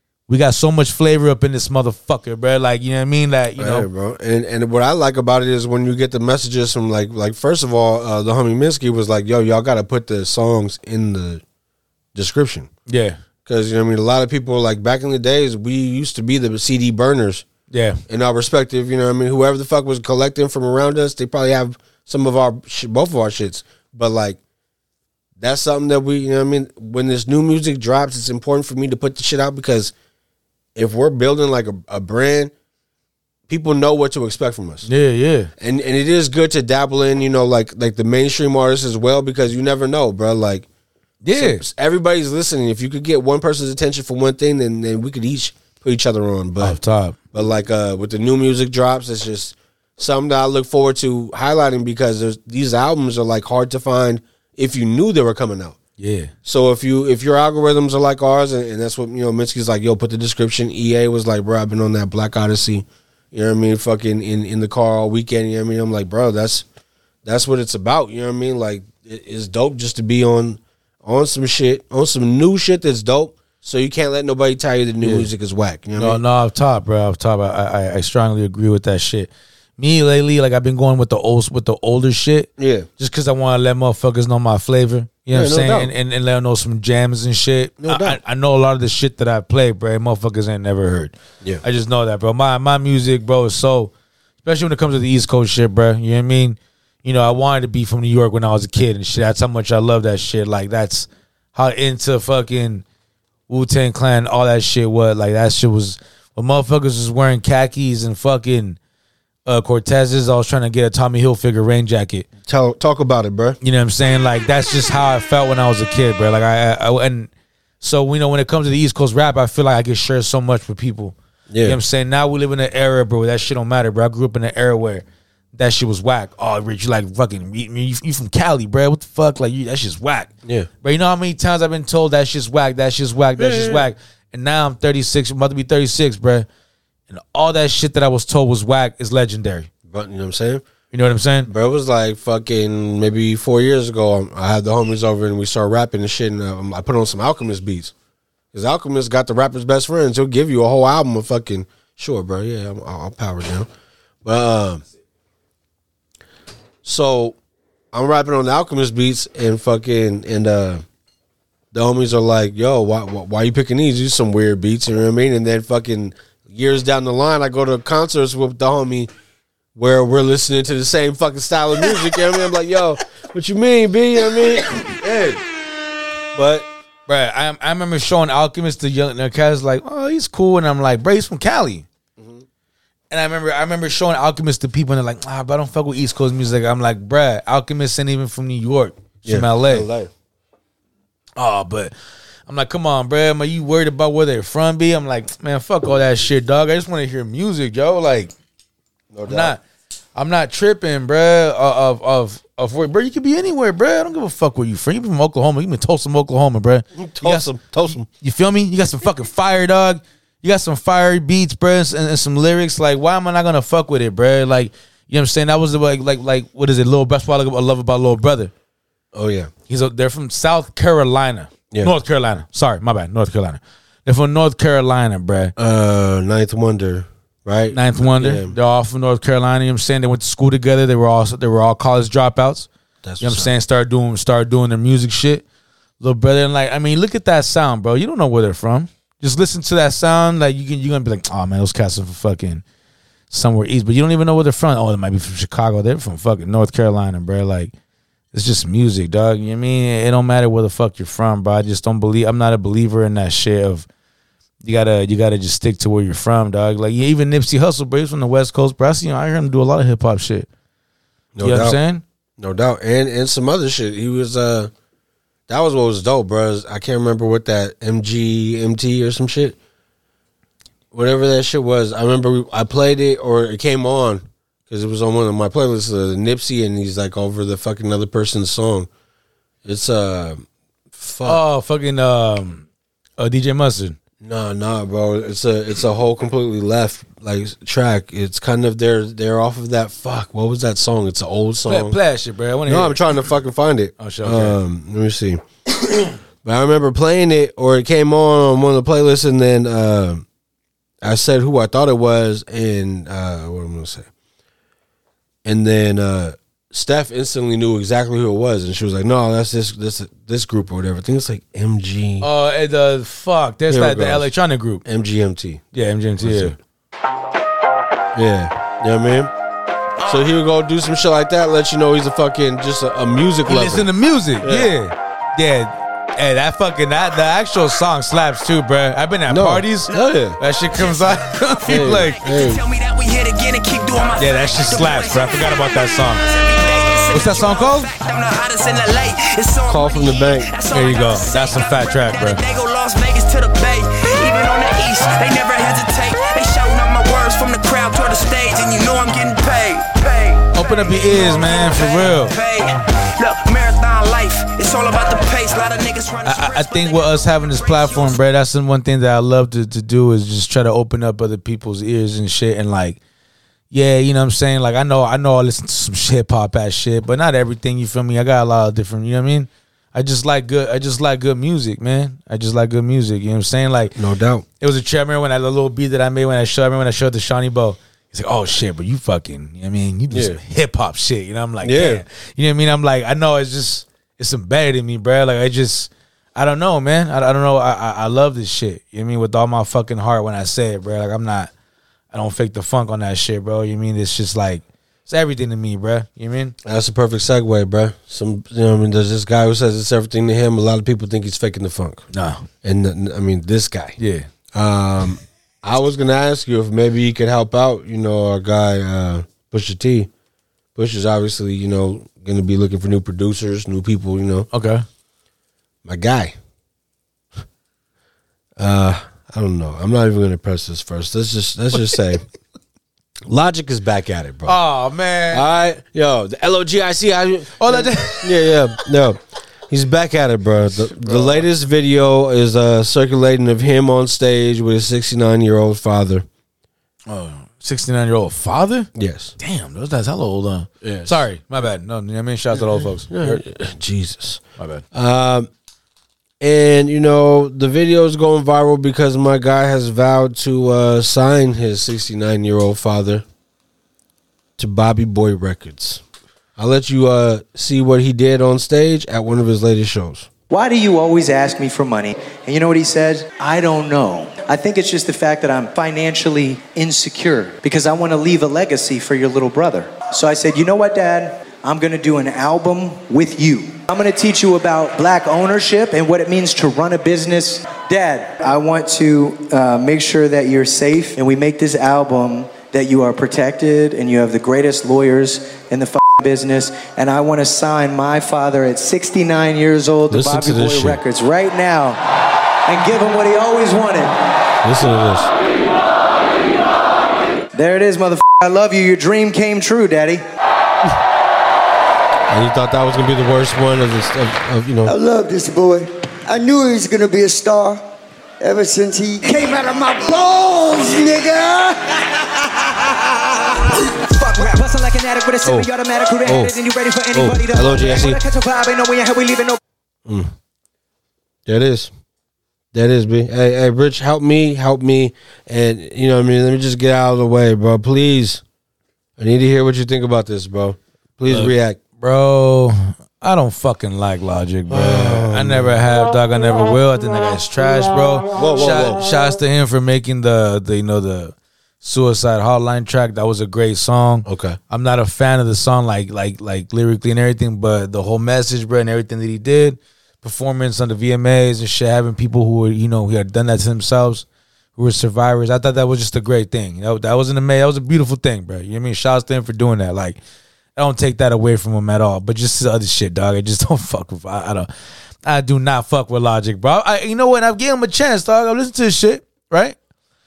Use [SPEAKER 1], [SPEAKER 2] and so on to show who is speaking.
[SPEAKER 1] we got so much flavor up in this motherfucker, bro. Like, you know what I mean? Like, you
[SPEAKER 2] Yeah,
[SPEAKER 1] know,
[SPEAKER 2] bro. And and what I like about it is when you get the messages from like like first of all, uh, the homie Minsky was like, "Yo, y'all got to put the songs in the description."
[SPEAKER 1] yeah,
[SPEAKER 2] Because you know, what I mean, a lot of people like back in the days, we used to be the CD burners
[SPEAKER 1] yeah,
[SPEAKER 2] in our respective. You know, what I mean, whoever the fuck was collecting from around us, they probably have some of our sh- both of our shits. But like, that's something that we, you know, what I mean, when this new music drops, it's important for me to put the shit out because if we're building like a, a brand, people know what to expect from us
[SPEAKER 1] yeah, yeah.
[SPEAKER 2] and and it is good to dabble in, you know, like like the mainstream artists as well because you never know, bro. Like,
[SPEAKER 1] Yeah.
[SPEAKER 2] so- everybody's listening. If you could get one person's attention for one thing, then then we could each put each other on.
[SPEAKER 1] Off
[SPEAKER 2] But
[SPEAKER 1] top,
[SPEAKER 2] but like uh with the new music drops, it's just something that I look forward to highlighting because there's, these albums are like hard to find if you knew they were coming out.
[SPEAKER 1] yeah,
[SPEAKER 2] So if you if your algorithms are like ours, and, and that's what you know, Minsky's like, yo, put the description. EA was like, bro, I've been on that Black Odyssey. You know what I mean? Fucking in in the car all weekend. You know what I mean? I'm like, bro, that's that's what it's about. You know what I mean? Like, it, it's dope just to be on on some shit, on some new shit that's dope. So you can't let nobody tell you the new music is whack. You know what I
[SPEAKER 1] no,
[SPEAKER 2] mean?
[SPEAKER 1] no, off top, bro, off top. I, I, I strongly agree with that shit. Me lately, like I've been going with the old, with the older shit.
[SPEAKER 2] Yeah.
[SPEAKER 1] just because I want to let motherfuckers know my flavor. You know
[SPEAKER 2] Yeah,
[SPEAKER 1] what I'm
[SPEAKER 2] no
[SPEAKER 1] saying?
[SPEAKER 2] doubt.
[SPEAKER 1] And, and and let them know some jams and shit.
[SPEAKER 2] No
[SPEAKER 1] I,
[SPEAKER 2] doubt.
[SPEAKER 1] I, I know a lot of the shit that I play, bro. Motherfuckers ain't never heard.
[SPEAKER 2] Yeah.
[SPEAKER 1] I just know that, bro. My my music, bro, is so especially when it comes to the East Coast shit, bro. You know what I mean? You know, I wanted to be from New York when I was a kid and shit. That's how much I love that shit. Like that's how into fucking Wu Tang Clan, all that shit was like that shit was when motherfuckers was wearing khakis and fucking uh Cortezes. I was trying to get a Tommy Hilfiger rain jacket.
[SPEAKER 2] Tell talk about it, bro.
[SPEAKER 1] You know what I'm saying? Like that's just how I felt when I was a kid, bro. Like I, I, I- and so you know when it comes to the East Coast rap, I feel like I can share so much with people. You know
[SPEAKER 2] Yeah.
[SPEAKER 1] what I'm saying? Now we live in an era, bro, where that shit don't matter, bro. I grew up in an era where that shit was whack. Oh, Rich, you like fucking you, you, you from Cali, bro. What the fuck? Like you that shit's whack.
[SPEAKER 2] Yeah.
[SPEAKER 1] But you know how many times I've been told that shit's whack, that shit's whack, that shit's whack. and now I'm 36. I'm about to be 36, bruh. And all that shit that I was told was whack is legendary.
[SPEAKER 2] But you know what I'm saying?
[SPEAKER 1] You know what I'm saying?
[SPEAKER 2] Bro, it was like fucking maybe four years ago. um, I had the homies over and we started rapping and shit. And um, I put on some Alchemist beats. Because Alchemist got the rapper's best friends. He'll give you a whole album of fucking. Sure, bro. Yeah, I'm, I'll I'll power down. But um, so I'm rapping on the Alchemist beats and fucking. And uh, the homies are like, yo, why, why, why you picking these? These some weird beats. You know what I mean? And then fucking years down the line, I go to concerts with the homie where we're listening to the same fucking style of music. you know what I mean? I'm like, yo, what you mean, B? You know what I mean? Hey. But
[SPEAKER 1] bruh, I, I remember showing Alchemist to young the cats like, oh, he's cool, and I'm like, bruh, he's from Cali. And I remember, I remember showing Alchemist to people, and they're like, ah, but I don't fuck with East Coast music. I'm like, bruh, Alchemist ain't even from New York, He's from
[SPEAKER 2] Yeah,
[SPEAKER 1] LA.
[SPEAKER 2] LA.
[SPEAKER 1] Oh, but I'm like, come on, bruh, are you worried about where they're from? B, I'm like, man, fuck all that shit, dog. I just want to hear music, yo. Like, I'm not, I'm not tripping, bruh. uh, Of of of where, bruh, you could be anywhere, bruh. I don't give a fuck where you from. You from Oklahoma, you been Tulsa, Oklahoma, bruh. Tulsa,
[SPEAKER 2] Tulsa.
[SPEAKER 1] You feel me? You got some fucking fire, dog. You got some fiery beats, bruh, and, and some lyrics. Like, why am I not gonna fuck with it, bruh? Like, you know what I'm saying? That was the like like like what is it? Little best what I love about little brother.
[SPEAKER 2] Oh yeah,
[SPEAKER 1] he's a, they're from South Carolina,
[SPEAKER 2] Yeah.
[SPEAKER 1] North Carolina. Sorry, my bad, North Carolina. They're from North Carolina, bruh.
[SPEAKER 2] Uh, Ninth Wonder, right?
[SPEAKER 1] Ninth Wonder.
[SPEAKER 2] Yeah.
[SPEAKER 1] They're all from North Carolina. You know what I'm saying? They went to school together. They were all they were all college dropouts.
[SPEAKER 2] That's
[SPEAKER 1] you know what I'm
[SPEAKER 2] what's
[SPEAKER 1] saying? Start doing start doing their music shit. Little brother and like I mean, look at that sound, bro. You don't know where they're from. Just listen to that sound. Like you can you're gonna be like, oh man, those cats are from fucking somewhere east, but you don't even know where they're from. Oh, they might be from Chicago. They're from fucking North Carolina, bro. Like it's just music, dog. You know what I mean? It don't matter where the fuck you're from, bro. I just don't believe I'm not a believer in that shit of you gotta you gotta just stick to where you're from, dog. Like yeah, even Nipsey Hussle, bro, he's from the West Coast, bro. I see him, I hear him do a lot of hip hop shit.
[SPEAKER 2] No
[SPEAKER 1] you know
[SPEAKER 2] doubt.
[SPEAKER 1] what I'm saying?
[SPEAKER 2] No doubt. And and some other shit. He was uh that was what was dope, bruh. I can't remember what that MG MT or some shit. Whatever that shit was. I remember we, I played it or it came on cuz it was on one of my playlists uh, Nipsey and he's like over the fucking other person's song. It's uh fuck.
[SPEAKER 1] Oh, fucking um uh, DJ Mustard.
[SPEAKER 2] Nah, nah, bro. It's a it's a whole completely left like track. It's kind of they're they're off of that. Fuck, what was that song? It's an old
[SPEAKER 1] Play,
[SPEAKER 2] song.
[SPEAKER 1] play that shit, bro. I wanna
[SPEAKER 2] No,
[SPEAKER 1] hear
[SPEAKER 2] I'm
[SPEAKER 1] it.
[SPEAKER 2] trying to fucking find it.
[SPEAKER 1] Oh, shit, okay.
[SPEAKER 2] Um, let me see. but I remember playing it, or it came on on one of the playlists, and then uh, I said who I thought it was, and uh, what I'm gonna say, and then uh, Steph instantly knew exactly who it was, and she was like, "No, that's this this this group or whatever." I think it's like MG.
[SPEAKER 1] Oh, and the fuck. That's
[SPEAKER 2] Here it
[SPEAKER 1] like the
[SPEAKER 2] goes.
[SPEAKER 1] electronic group.
[SPEAKER 2] MGMT.
[SPEAKER 1] Yeah, MGMT.
[SPEAKER 2] That's
[SPEAKER 1] Yeah.
[SPEAKER 2] it. Yeah. You know what I mean? So he would go do some shit like that, let you know he's a fucking just a, a music
[SPEAKER 1] He
[SPEAKER 2] lover.
[SPEAKER 1] listen to music. Yeah. yeah. Hey, that fucking that the actual song slaps too, bro. I've been at
[SPEAKER 2] No.
[SPEAKER 1] parties.
[SPEAKER 2] Yeah.
[SPEAKER 1] That shit comes on.
[SPEAKER 2] Hey,
[SPEAKER 1] People like,
[SPEAKER 2] hey.
[SPEAKER 3] Tell me that we hit again and keep doing my
[SPEAKER 1] yeah, that shit slaps, bro. I forgot about that song. What's that song called?
[SPEAKER 3] I'm the hottest in LA. It's on
[SPEAKER 1] Call from the bank. There you go. That's some fat track, bro.
[SPEAKER 3] They go Las Vegas to the Bay, even on the East. They never hesitate. They shouting out my words from the crowd toward the stage, and you know I'm getting paid. Paid.
[SPEAKER 1] Open up your ears, man, for real.
[SPEAKER 3] Paid. Look, marathon life. It's all about the pace. lot of niggas running.
[SPEAKER 1] I, I- I think with us having this platform, bro, that's the one thing that I love to, to do is just try to open up other people's ears and shit and like yeah, you know what I'm saying? Like I know I know I listen to some hip hop ass shit, but not everything, you feel me? I got a lot of different you know what I mean? I just like good I just like good music, man. I just like good music. You know what I'm saying? Like
[SPEAKER 2] No doubt.
[SPEAKER 1] it was a trip. I remember when I the little beat that I made when I showed I remember when I showed the Shawnee Bo. He's like, oh shit, but you fucking, you know what I mean, you do
[SPEAKER 2] Yeah.
[SPEAKER 1] some hip hop shit. You know, I'm like,
[SPEAKER 2] Yeah.
[SPEAKER 1] yeah. You know what I mean? I'm like, I know it's just it's embedded in me, bro. Like I just I don't know, man. I, I don't know. I, I I love this shit. You know what I mean? With all my fucking heart when I say it, bro. Like I'm not I don't fake the funk on that shit, bro. You know what I mean it's just like it's everything to me, bro. You know what I mean?
[SPEAKER 2] That's a perfect segue, bro. Some, you know, what I mean, there's this guy who says it's everything to him. A lot of people think he's faking the funk.
[SPEAKER 1] No.
[SPEAKER 2] and th- I mean this guy.
[SPEAKER 1] Yeah.
[SPEAKER 2] Um, I was gonna ask you if maybe you could help out. You know, our guy uh, Pusha T. Push is obviously, you know, gonna be looking for new producers, new people. You know,
[SPEAKER 1] Okay.
[SPEAKER 2] my guy. Uh, I don't know. I'm not even gonna press this first. Let's just let's just say, Logic is back at it, bro.
[SPEAKER 1] Oh man.
[SPEAKER 2] All right, yo, the L O G I C I.
[SPEAKER 1] Oh, that-
[SPEAKER 2] yeah, yeah, no. He's back at it, bro. The, the latest video is uh, circulating of him on stage with his 69 year old father.
[SPEAKER 1] Oh, 69 year old father?
[SPEAKER 2] Yes.
[SPEAKER 1] Damn, those guys hella old. Uh.
[SPEAKER 2] Yes.
[SPEAKER 1] Sorry, my bad. No, you know what I mean, shout out to the old folks.
[SPEAKER 2] Yeah. Jesus.
[SPEAKER 1] My bad.
[SPEAKER 2] Um, and you know the video is going viral because my guy has vowed to uh, sign his 69 year old father to Bobby Boy Records. I'll let you uh, see what he did on stage at one of his latest shows.
[SPEAKER 4] Why do you always ask me for money? And you know what he said? I don't know. I think it's just the fact that I'm financially insecure because I want to leave a legacy for your little brother. So I said, You know what, Dad? I'm going to do an album with you. I'm going to teach you about black ownership and what it means to run a business. Dad, I want to uh, make sure that you're safe and we make this album that you are protected and you have the greatest lawyers in the f- business. And I want to sign my father at 69 years old to
[SPEAKER 2] Listen
[SPEAKER 4] Bobby
[SPEAKER 2] to
[SPEAKER 4] Boy
[SPEAKER 2] this shit.
[SPEAKER 4] Records right now and give him what he always wanted.
[SPEAKER 2] Listen to this.
[SPEAKER 4] There it is, motherfucker. I love you. Your dream came true, Daddy.
[SPEAKER 2] And you thought that was gonna be the worst one of this, of, of you
[SPEAKER 5] I
[SPEAKER 2] know.
[SPEAKER 5] love this boy. I knew he was gonna be a star ever since he came out of my balls, nigga.
[SPEAKER 4] Fuck rap, bustin' like an addict with a
[SPEAKER 2] Oh.
[SPEAKER 4] semi-automatic. Who the hell
[SPEAKER 2] Oh.
[SPEAKER 4] is and you ready for
[SPEAKER 2] Oh.
[SPEAKER 4] anybody to
[SPEAKER 2] Hello, JSE.
[SPEAKER 4] Wanna catch a vibe? Ain't no way in hell we leaving no
[SPEAKER 2] Mm. That is. That is, B. Hey, hey, Rich, help me, help me. And, you know what I mean? Let me just get out of the way, bro. Please. I need to hear what you think about this, bro. Please
[SPEAKER 1] Look,
[SPEAKER 2] react.
[SPEAKER 1] Bro, I don't fucking like Logic, bro. I never have, dog. I never will. I think that guy's trash, bro.
[SPEAKER 2] Oh. Whoa, whoa,
[SPEAKER 1] Shout-
[SPEAKER 2] whoa.
[SPEAKER 1] Shouts to him for making the, the you know the Suicide Hotline track. That was a great song.
[SPEAKER 2] Okay.
[SPEAKER 1] I'm not a fan of the song, like like like lyrically and everything, but the whole message, bro, and everything that he did, performance on the VMAs and shit, having people who were you know who had done that to themselves, who were survivors. I thought that was just a great thing. You know, that was an amazing, that was a beautiful thing, bro. You know what I mean? Shouts to him for doing that. Like, I don't take that away from him at all. But just the other shit, dog. I just don't fuck with. I, I don't. I do not fuck with Logic, bro. I, you know what? I've given him a chance, dog. I've listened to his shit, right?